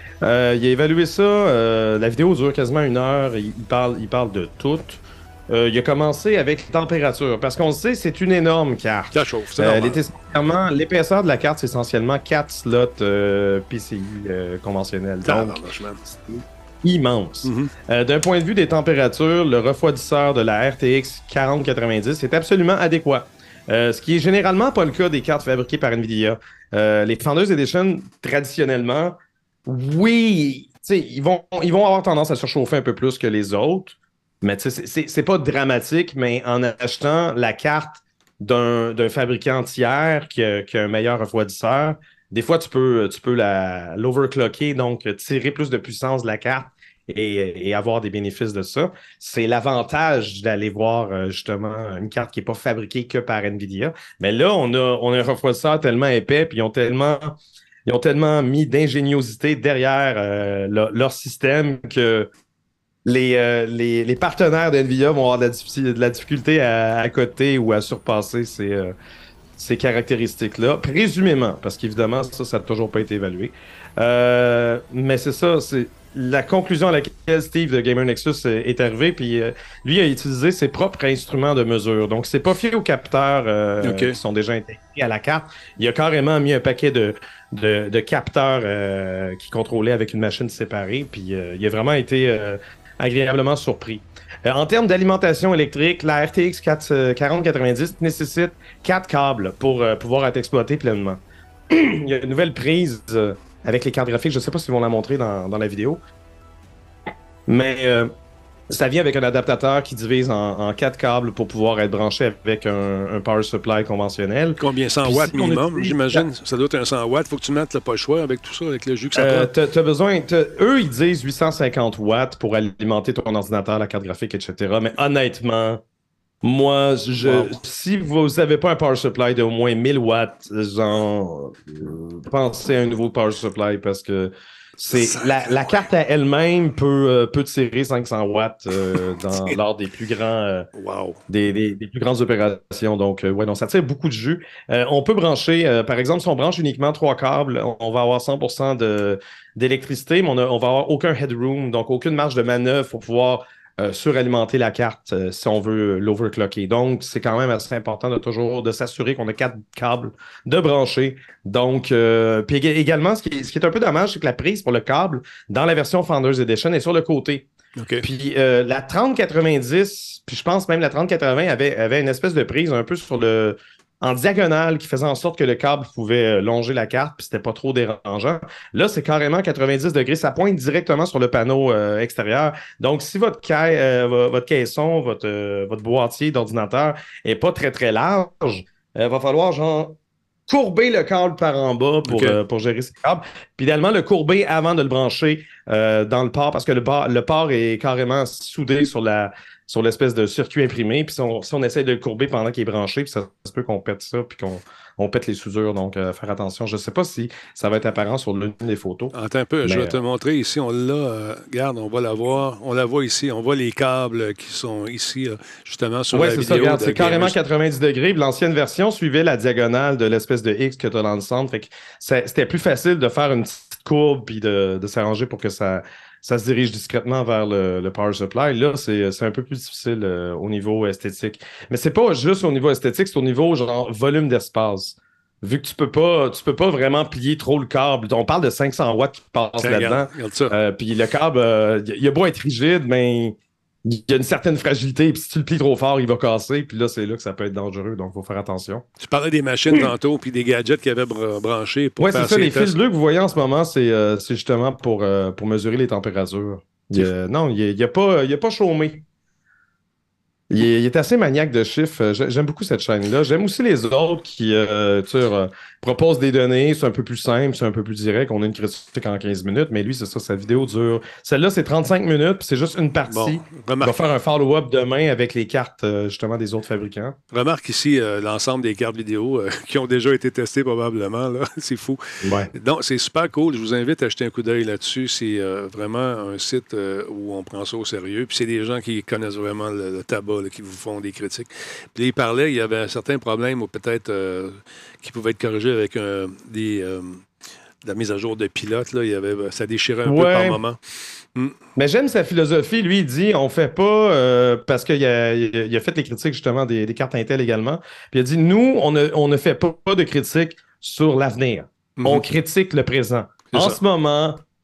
Euh, il a évalué ça, la vidéo dure quasiment une heure, il, parle, il parle de tout. Il a commencé avec température, parce qu'on le sait, c'est une énorme carte. Ça chauffe, L'épaisseur de la carte, c'est essentiellement 4 slots PCI conventionnels. Donc, Immense. Mhm. Euh, D'un point de vue des températures, le refroidisseur de la RTX 4090 est absolument adéquat. Euh, ce qui est généralement pas le cas des cartes fabriquées par Nvidia. Euh, les Founders Edition, traditionnellement, oui, ils vont, ils vont avoir tendance à surchauffer un peu plus que les autres. Mais c'est- pas dramatique, mais en achetant la carte d'un fabricant tiers qui a, qui a un meilleur refroidisseur, des fois, tu peux, tu peux l'overclocker, donc tirer plus de puissance de la carte et, avoir des bénéfices de ça. C'est l'avantage d'aller voir euh, justement une carte qui n'est pas fabriquée que par Nvidia. Mais là, on a, on a un refroidisseur tellement épais, puis ils ont tellement, ils ont tellement mis d'ingéniosité derrière euh, leur, système que les, euh, les, partenaires d'NVIDIA vont avoir de la, difficulté à, coter ou à surpasser ces, ces caractéristiques-là, présumément, parce qu'évidemment, ça, ça n'a toujours pas été évalué. Mais c'est ça, c'est la conclusion à laquelle Steve de Gamer Nexus est arrivé, puis euh, lui a utilisé ses propres instruments de mesure. Donc, c'est pas fié aux capteurs euh, qui sont déjà intégrés à la carte. Il a carrément mis un paquet de, de, de capteurs euh, qui contrôlaient avec une machine séparée, puis euh, il a vraiment été euh, agréablement surpris. Euh, en termes d'alimentation électrique, la RTX 4, euh, 4090 nécessite quatre câbles pour pouvoir être exploité pleinement. Il y a une nouvelle prise euh, avec les cartes graphiques. Je ne sais pas s'ils vont la montrer dans, dans la vidéo. Mais euh, ça vient avec un adaptateur qui divise en, en quatre câbles pour pouvoir être branché avec un, un power supply conventionnel. Combien 100 Puis watts si minimum, utilise- j'imagine? Ça doit être un 100 watts. Faut que tu mettes, t'as pas le choix avec tout ça, avec le jus que ça Euh, prend. t'as, besoin, eux, ils disent 850 watts pour alimenter ton ordinateur, la carte graphique, etc. Mais honnêtement, moi, je, Wow. si vous n'avez pas un power supply d'au moins 1000 watts, genre, euh, pensez à un nouveau power supply parce que c'est la, la carte à elle-même peut, euh, peut tirer 500 watts euh, dans, lors des plus grands. euh, Wow. des, des- des plus grandes opérations. Donc, euh, ouais, donc ça tire beaucoup de jus. Euh, on peut brancher, euh, par exemple, si on branche uniquement trois câbles, on, on va avoir 100% de- d'électricité, mais on, a- on va avoir aucun headroom, donc aucune marge de manœuvre pour pouvoir euh, suralimenter la carte euh, si on veut l'overclocker. Donc, c'est quand même assez important de toujours de s'assurer qu'on a quatre câbles de brancher. Donc, euh, puis ég- également, ce qui, est, ce qui est un peu dommage, c'est que la prise pour le câble dans la version Founders Edition est sur le côté. OK. Puis euh, la 3090, puis je pense même la 3080 avait, avait une espèce de prise un peu sur le en diagonale qui faisait en sorte que le câble pouvait euh, longer la carte, puis c'était pas trop dérangeant. Là, c'est carrément 90 degrés, ça pointe directement sur le panneau euh, extérieur. Donc, si votre, ca- euh, vo- votre caisson, votre, euh, votre boîtier d'ordinateur est pas très très large, il va falloir genre courber le câble par en bas pour, euh, gérer ces câbles. Puis idéalement, le courber avant de le brancher euh, dans le port parce que le port est carrément soudé sur la sur l'espèce de circuit imprimé. Puis si on, si on essaie de le courber pendant qu'il est branché, puis ça, se peut qu'on pète ça, puis qu'on on pète les soudures. Donc, euh, faire attention. Je ne sais pas si ça va être apparent sur l'une des photos. Attends un peu, je vais te montrer ici. On l'a. euh, regarde, on va la voir. On la voit ici. On voit les câbles qui sont ici, euh, justement, sur Oui, la c'est vidéo. ça. Regarde, de c'est carrément Gamers. 90 degrés. L'ancienne version suivait la diagonale de l'espèce de X que tu as dans le centre. Fait que c'est- c'était plus facile de faire une petite courbe puis de, de s'arranger pour que ça, ça se dirige discrètement vers le, le power supply. Là, c'est c'est un peu plus difficile euh, au niveau esthétique. Mais c'est pas juste au niveau esthétique, c'est au niveau genre volume d'espace. Vu que tu peux pas, tu peux pas vraiment plier trop le câble. On parle de 500 watts qui passent là-dedans. Euh, puis le câble, euh, il il a beau être rigide, mais il y a une certaine fragilité. Puis si tu le plies trop fort, il va casser. Puis là, c'est là que ça peut être dangereux. Donc, il faut faire attention. Tu parlais des machines tantôt, puis des gadgets qu'il y avait br- branchés pour Oui, c'est ça. Les fils bleus que vous voyez en ce moment, c'est euh, justement pour, euh, pour mesurer les températures. Il a- non, il n'y a, pas- il y a pas chômé. Il est, il est assez maniaque de chiffres. Euh, j'ai- J'aime beaucoup cette chaîne-là. J'aime aussi les autres qui euh, tu sais, euh, proposent des données. C'est un peu plus simple, c'est un peu plus direct. On a une critique en 15 minutes, mais lui, c'est ça, sa vidéo dure. Celle-là, c'est 35 minutes, puis c'est juste une partie. Bon, On va faire un follow-up demain avec les cartes justement des autres fabricants. remarque ici euh, l'ensemble des cartes vidéo euh, qui ont déjà été testées probablement. C'est fou. Ouais. Donc, c'est super cool. Je vous invite à jeter un coup d'œil là-dessus. C'est vraiment un site où on prend ça au sérieux. Puis c'est des gens qui connaissent vraiment le, le tabac, là, qui vous font des critiques. Puis il parlait, il y avait un certain problème ou peut-être euh, qui pouvait être corrigé avec des, euh, de la mise à jour de pilote. Là. Il y avait, ça déchirait un peu par moment. Mais j'aime sa philosophie. Lui, il dit on fait pas euh, parce qu'il a, il a fait les critiques justement des, des cartes Intel également. Puis il a dit nous, on ne, on ne fait pas de critiques sur l'avenir. Mhm. On critique le présent. En ça. ce moment,